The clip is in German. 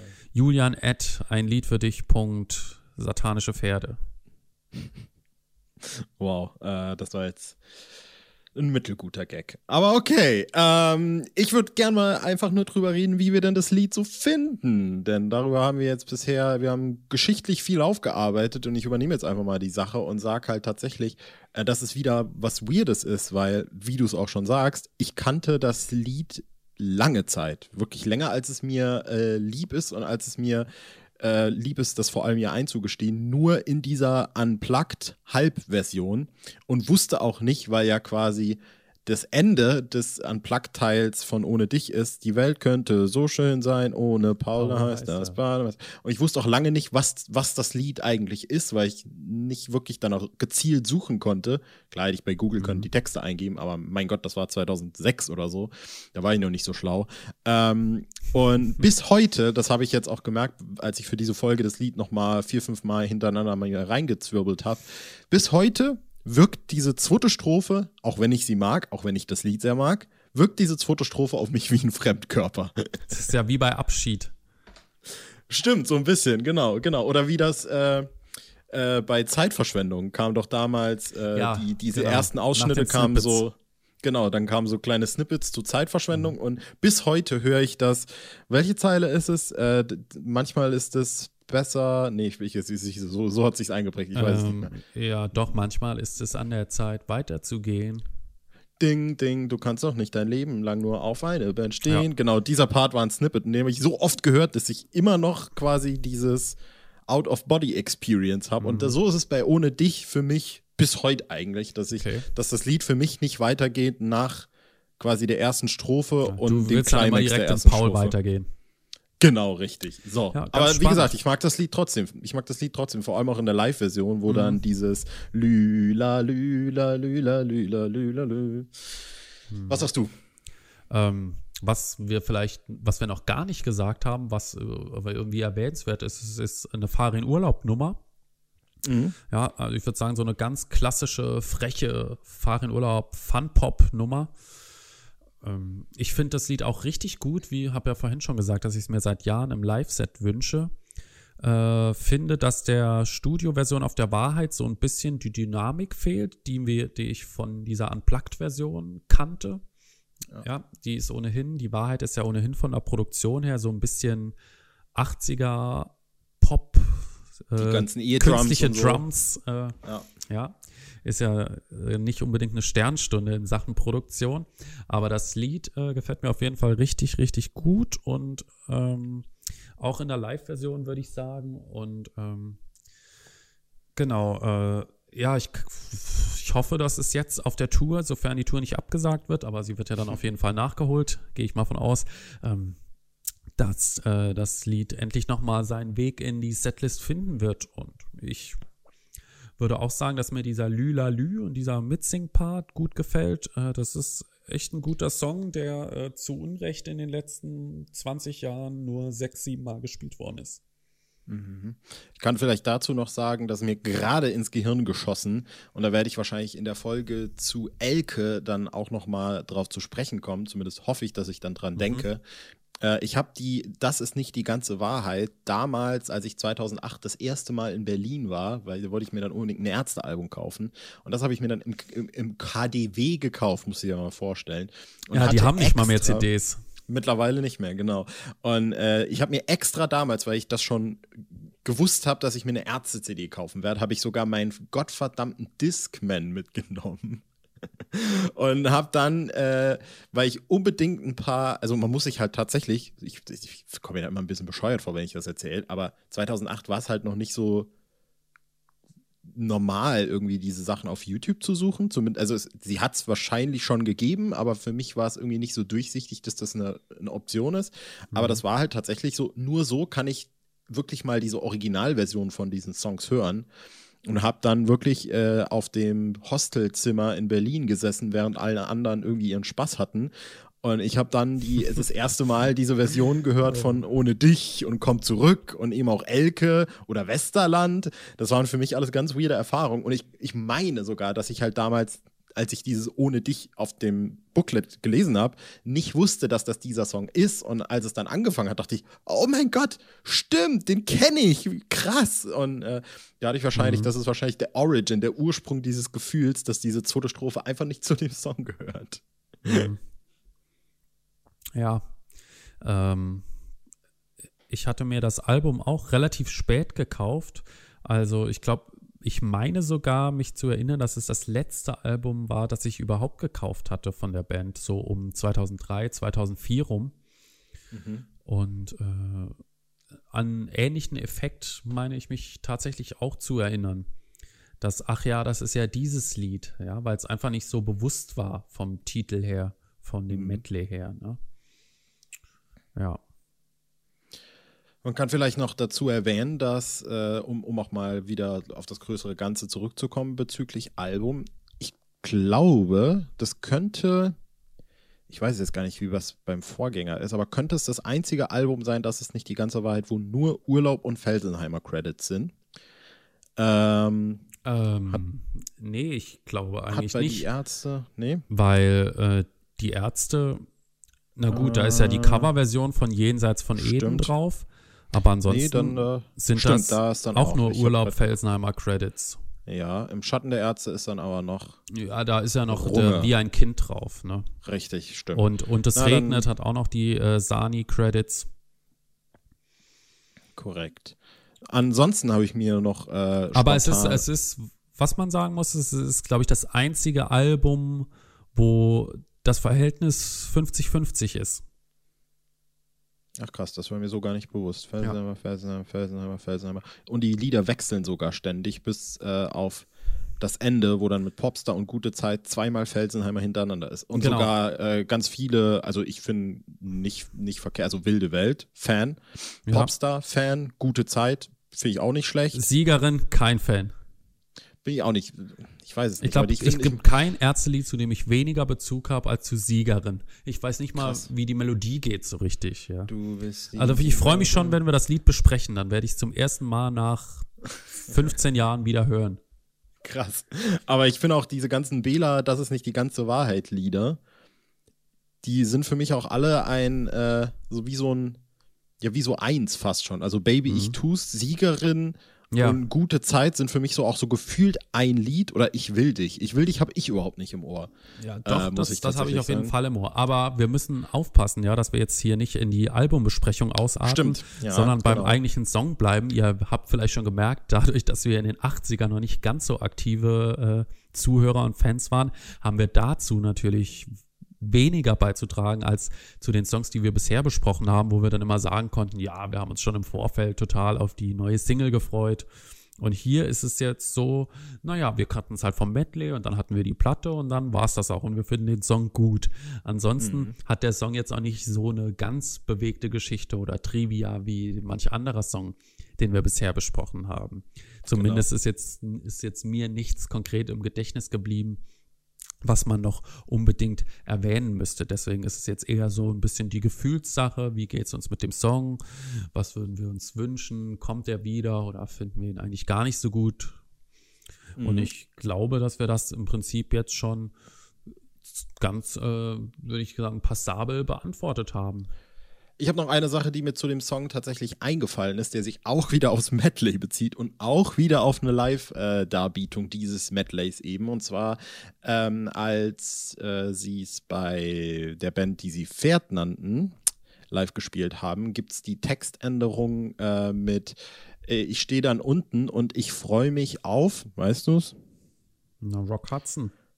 Julian at ein Lied für dich. Punkt, satanische Pferde. Wow, äh, das war jetzt ein mittelguter Gag. Aber okay, ähm, ich würde gerne mal einfach nur drüber reden, wie wir denn das Lied so finden. Denn darüber haben wir jetzt bisher, wir haben geschichtlich viel aufgearbeitet und ich übernehme jetzt einfach mal die Sache und sage halt tatsächlich, äh, dass es wieder was Weirdes ist, weil, wie du es auch schon sagst, ich kannte das Lied lange Zeit, wirklich länger als es mir äh, lieb ist und als es mir äh, lieb ist, das vor allem ihr einzugestehen, nur in dieser Unplugged-Halbversion und wusste auch nicht, weil ja quasi das Ende des Unplugged-Teils von Ohne dich ist, die Welt könnte so schön sein, ohne Paul, oh, heißt das. Und ich wusste auch lange nicht, was, was das Lied eigentlich ist, weil ich nicht wirklich dann auch gezielt suchen konnte. Klar, hätte ich bei Google mhm. können die Texte eingeben, aber mein Gott, das war 2006 oder so. Da war ich noch nicht so schlau. Ähm, und bis heute, das habe ich jetzt auch gemerkt, als ich für diese Folge das Lied nochmal vier, fünf Mal hintereinander mal reingezwirbelt habe, bis heute wirkt diese zweite Strophe, auch wenn ich sie mag, auch wenn ich das Lied sehr mag, wirkt diese zweite Strophe auf mich wie ein Fremdkörper. Das ist ja wie bei Abschied. Stimmt, so ein bisschen, genau, genau. Oder wie das äh, äh, bei Zeitverschwendung kam doch damals, äh, ja, die, diese genau. ersten Ausschnitte kamen so. Genau, dann kamen so kleine Snippets zu Zeitverschwendung mhm. und bis heute höre ich das. Welche Zeile ist es? Äh, manchmal ist es besser. Nee, ich, ich, ich, so, so hat sich's eingeprägt. Ich weiß ähm, es nicht mehr. Ja, doch, manchmal ist es an der Zeit, weiterzugehen. Ding, ding, du kannst doch nicht dein Leben lang nur auf eine Band stehen. Ja. Genau, dieser Part war ein Snippet, den ich so oft gehört, dass ich immer noch quasi dieses Out-of-Body-Experience habe. Mhm. Und so ist es bei Ohne dich für mich bis heute eigentlich, dass ich, okay. dass das Lied für mich nicht weitergeht nach quasi der ersten Strophe ja, und dem Climax der ersten Paul Strophe. weitergehen. Genau, richtig. So. Ja, Aber spannend. wie gesagt, ich mag das Lied trotzdem. Ich mag das Lied trotzdem, vor allem auch in der Live-Version, wo mhm. dann dieses Lüla, Lüla, Lüla, Lüla, Lüla, Lü. Mhm. Was sagst du? Ähm, was wir vielleicht, was wir noch gar nicht gesagt haben, was äh, aber irgendwie erwähnenswert ist, ist, ist eine Fahr-in-Urlaub-Nummer. Mhm. Ja, also ich würde sagen, so eine ganz klassische, freche Fahr-in-Urlaub-Fun-Pop-Nummer. Ähm, ich finde das Lied auch richtig gut, wie habe ja vorhin schon gesagt, dass ich es mir seit Jahren im Live-Set wünsche. Äh, finde, dass der Studio-Version auf der Wahrheit so ein bisschen die Dynamik fehlt, die, wir, die ich von dieser Unplugged-Version kannte. Ja. ja. die ist ohnehin, die Wahrheit ist ja ohnehin von der Produktion her so ein bisschen 80er Pop, äh, die ganzen E-Drums künstliche Drums, äh, ja. ja ist ja äh, nicht unbedingt eine Sternstunde in Sachen Produktion. Aber das Lied äh, gefällt mir auf jeden Fall richtig, richtig gut und ähm, auch in der Live-Version würde ich sagen. Und ähm, genau, äh, ja, ich, ich hoffe, dass es jetzt auf der Tour, sofern die Tour nicht abgesagt wird, aber sie wird ja dann auf jeden Fall nachgeholt, gehe ich mal von aus, ähm, dass äh, das Lied endlich nochmal seinen Weg in die Setlist finden wird. Und ich würde auch sagen, dass mir dieser Lüla Lü und dieser Mitsing-Part gut gefällt. Äh, das ist echt ein guter Song, der äh, zu Unrecht in den letzten 20 Jahren nur sechs, sieben Mal gespielt worden ist. Mhm. Ich kann vielleicht dazu noch sagen, dass mir gerade ins Gehirn geschossen und da werde ich wahrscheinlich in der Folge zu Elke dann auch noch mal drauf zu sprechen kommen. Zumindest hoffe ich, dass ich dann dran mhm. denke, ich habe die, das ist nicht die ganze Wahrheit. Damals, als ich 2008 das erste Mal in Berlin war, weil da wollte ich mir dann unbedingt ein Ärztealbum kaufen. Und das habe ich mir dann im, im, im, KDW gekauft, muss ich dir mal vorstellen. Und ja, die haben nicht mal mehr CDs. Mittlerweile nicht mehr, genau. Und äh, ich habe mir extra damals, weil ich das schon gewusst habe, dass ich mir eine Ärzte-CD kaufen werde, habe ich sogar meinen gottverdammten Discman mitgenommen. Und habe dann, äh, weil ich unbedingt ein paar, also man muss sich halt tatsächlich, ich, ich komme mir da immer ein bisschen bescheuert vor, wenn ich das erzähle, aber 2008 war es halt noch nicht so normal, irgendwie diese Sachen auf YouTube zu suchen. Zumindest, also es, sie hat es wahrscheinlich schon gegeben, aber für mich war es irgendwie nicht so durchsichtig, dass das eine, eine Option ist. Mhm. Aber das war halt tatsächlich so, nur so kann ich wirklich mal diese Originalversion von diesen Songs hören und habe dann wirklich äh, auf dem Hostelzimmer in Berlin gesessen, während alle anderen irgendwie ihren Spaß hatten Und ich habe dann die, das erste Mal diese Version gehört von Ohne dich und Komm zurück und eben auch Elke oder Westerland. Das waren für mich alles ganz weirde Erfahrungen. Und ich, ich meine sogar, dass ich halt damals als ich dieses Ohne dich auf dem Booklet gelesen habe, nicht wusste, dass das dieser Song ist. Und als es dann angefangen hat, dachte ich, oh mein Gott, stimmt, den kenne ich, krass. Und äh, da hatte ich wahrscheinlich, mhm. das ist wahrscheinlich der Origin, der Ursprung dieses Gefühls, dass diese zweite Strophe einfach nicht zu dem Song gehört. Mhm. Ja. Ähm, ich hatte mir das Album auch relativ spät gekauft. Also ich glaube, ich meine sogar, mich zu erinnern, dass es das letzte Album war, das ich überhaupt gekauft hatte von der Band, so um 2003, 2004 rum. Mhm. Und äh, an ähnlichen Effekt meine ich mich tatsächlich auch zu erinnern. Dass, ach ja, das ist ja dieses Lied, ja, weil es einfach nicht so bewusst war vom Titel her, von dem mhm. Medley her, ne? Ja. Man kann vielleicht noch dazu erwähnen, dass, äh, um, um auch mal wieder auf das größere Ganze zurückzukommen bezüglich Album, ich glaube, das könnte, ich weiß jetzt gar nicht, wie was beim Vorgänger ist, aber könnte es das einzige Album sein, das ist nicht die ganze Wahrheit, wo nur Urlaub und Felsenheimer Credits sind? Ähm, ähm, hat, nee, ich glaube eigentlich hat bei nicht. die Ärzte, nee. Weil äh, die Ärzte, na gut, äh, da ist ja die äh, Coverversion von Jenseits von stimmt. Eden drauf. Aber ansonsten nee, dann, äh, sind stimmt, das da auch, auch, nur Urlaub Felsenheimer Credits. Ja, im Schatten der Ärzte ist dann aber noch. Ja, da ist ja noch der, wie ein Kind drauf, ne? Richtig, stimmt. Und, und es Na, regnet hat auch noch die äh, Sani-Credits. Korrekt. Ansonsten habe ich mir noch. Äh, aber es ist, es ist, was man sagen muss, es ist, glaube ich, das einzige Album, wo das Verhältnis 50-50 ist. Ach krass, das war mir so gar nicht bewusst. Felsenheimer, ja. Felsenheimer, Felsenheimer, Felsenheimer. Und die Lieder wechseln sogar ständig bis äh, auf das Ende, wo dann mit Popstar und Gute Zeit zweimal Felsenheimer hintereinander ist. Und genau. sogar äh, ganz viele, also ich finde nicht, nicht verkehrt, also Wilde Welt, Fan. Ja. Popstar, Fan, Gute Zeit, finde ich auch nicht schlecht. Siegerin, kein Fan. Bin ich auch nicht. Ich weiß es nicht. Ich glaube, es gibt kein Ärztelied, zu dem ich weniger Bezug habe als zu Siegerin. Ich weiß nicht mal, Krass. wie die Melodie geht so richtig. Ja. Du bist also ich freue mich schon, wenn wir das Lied besprechen. Dann werde ich es zum ersten Mal nach 15 Jahren wieder hören. Krass. Aber ich finde auch diese ganzen Bela, das ist nicht die ganze Wahrheit Lieder. Die sind für mich auch alle ein, äh, so wie so ein, ja, wie so eins fast schon. Also Baby, mhm. ich tu's, Siegerin, ja. Und gute Zeit sind für mich so auch so gefühlt ein Lied oder ich will dich. Ich will dich habe ich überhaupt nicht im Ohr. Ja, doch, äh, das, das habe ich auf jeden sagen. Fall im Ohr. Aber wir müssen aufpassen, ja, dass wir jetzt hier nicht in die Albumbesprechung ausatmen, ja, sondern beim genau. eigentlichen Song bleiben. Ihr habt vielleicht schon gemerkt, dadurch, dass wir in den 80ern noch nicht ganz so aktive äh, Zuhörer und Fans waren, haben wir dazu natürlich weniger beizutragen als zu den Songs, die wir bisher besprochen haben, wo wir dann immer sagen konnten, ja, wir haben uns schon im Vorfeld total auf die neue Single gefreut. Und hier ist es jetzt so, naja, wir kannten es halt vom Medley und dann hatten wir die Platte und dann war es das auch und wir finden den Song gut. Ansonsten mhm. hat der Song jetzt auch nicht so eine ganz bewegte Geschichte oder Trivia wie manch anderer Song, den wir bisher besprochen haben. Zumindest genau. ist, jetzt, ist jetzt mir nichts konkret im Gedächtnis geblieben, was man noch unbedingt erwähnen müsste. Deswegen ist es jetzt eher so ein bisschen die Gefühlssache. Wie geht es uns mit dem Song? Was würden wir uns wünschen? Kommt er wieder oder finden wir ihn eigentlich gar nicht so gut? Mhm. Und ich glaube, dass wir das im Prinzip jetzt schon ganz, äh, würde ich sagen, passabel beantwortet haben. Ich habe noch eine Sache, die mir zu dem Song tatsächlich eingefallen ist, der sich auch wieder aufs Medley bezieht und auch wieder auf eine Live-Darbietung dieses Medleys eben. Und zwar, ähm, als äh, sie es bei der Band, die sie Pferd nannten, live gespielt haben, gibt es die Textänderung äh, mit äh, Ich stehe dann unten und ich freue mich auf, weißt du es? Na, Rock Hudson.